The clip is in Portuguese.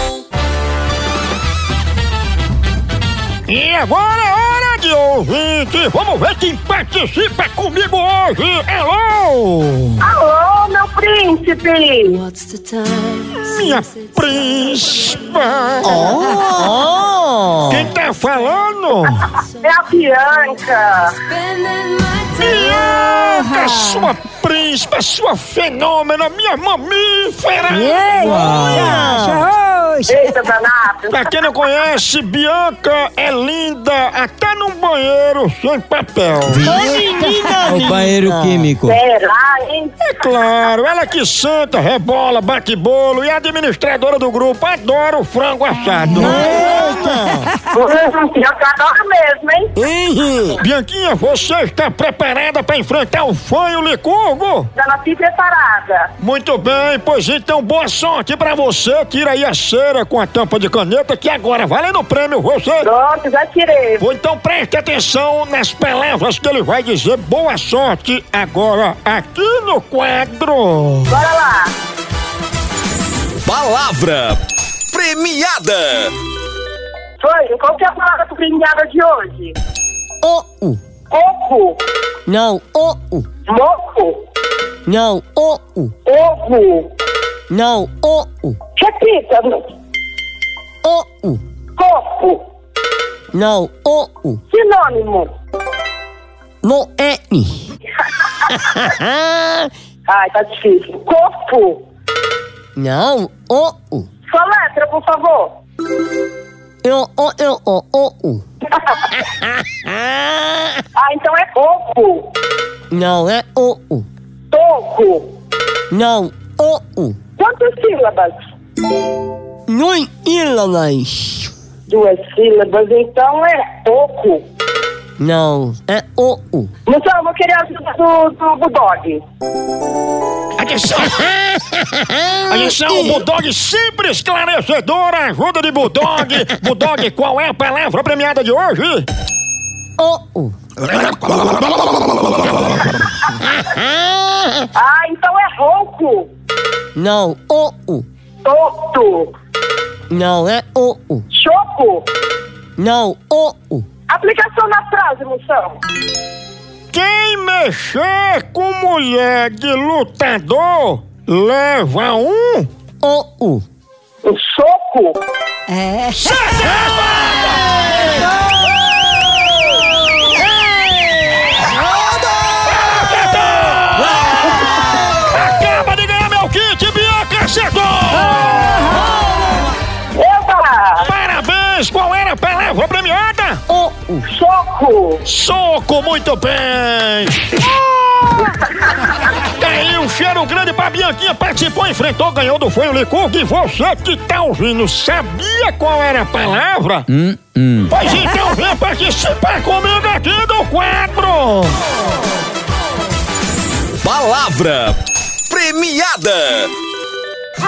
E agora é hora de ouvinte! Vamos ver quem participa comigo hoje! Hello! Alô, meu príncipe! What's the time? Minha since it's- príncipa! Oh! Quem tá falando? É a Bianca! Spending my Bianca, sua príncipa, sua fenômena, minha mamífera! Eita, danado! Pra quem não conhece, Bianca é linda até num banheiro sem papel. O banheiro químico. Será, hein? É claro, ela que senta, rebola, bate bolo e a administradora do grupo adora o frango assado. Bianca adora mesmo, hein? Bianquinha, você está preparada para enfrentar o fanho licurgo? Já nasci preparada. Muito bem, pois então boa sorte pra você. Tira aí a cera com a tampa de caneta que agora valendo o prêmio você. Pronto, já tirei. Ou então preste atenção nas palavras que ele vai dizer. Boa sorte agora aqui no quadro. Bora lá. Palavra premiada. Foi, qual que é a palavra premiada de hoje? O-u. Coco, Não, o-u. moco, Não, o-u. ovo. Não, o-u. Repita, O-u. coco, Não, o-u. sinônimo. Moene. Ai, tá difícil. Coco, Não, o-u. sua letra, por favor. Eu, o, eu, o, o-u. Ah, então é coco, Não é o-u. toco. Não, o-u. Quantas sílabas? Nui ilamas. Duas sílabas, então é toco. Não, é o-u. Moção, eu vou querer a ajuda do, do Bulldog. Atenção! Atenção, Bulldog sempre esclarecedora. Ajuda de Bulldog. Bulldog, qual é a palavra premiada de hoje? O-u. Ah, então é rouco, Não, o-u. toto, Não é o-u. choco. Não, o-u. Aplicação na frase, moção. Quem mexer com mulher de lutador leva um. O-u. O soco. É. Acaba de ganhar meu kit, Bianca acertou! Eba! Parabéns! Qual era a palavra premiada? O-u. Soco! Soco, muito bem! Caiu um cheiro grande pra Bianquinha, participou, enfrentou, ganhou do Foi o Licurgo e você que tá ouvindo, sabia qual era a palavra? Pois então vem participar comigo aqui do quadro! Palavra premiada.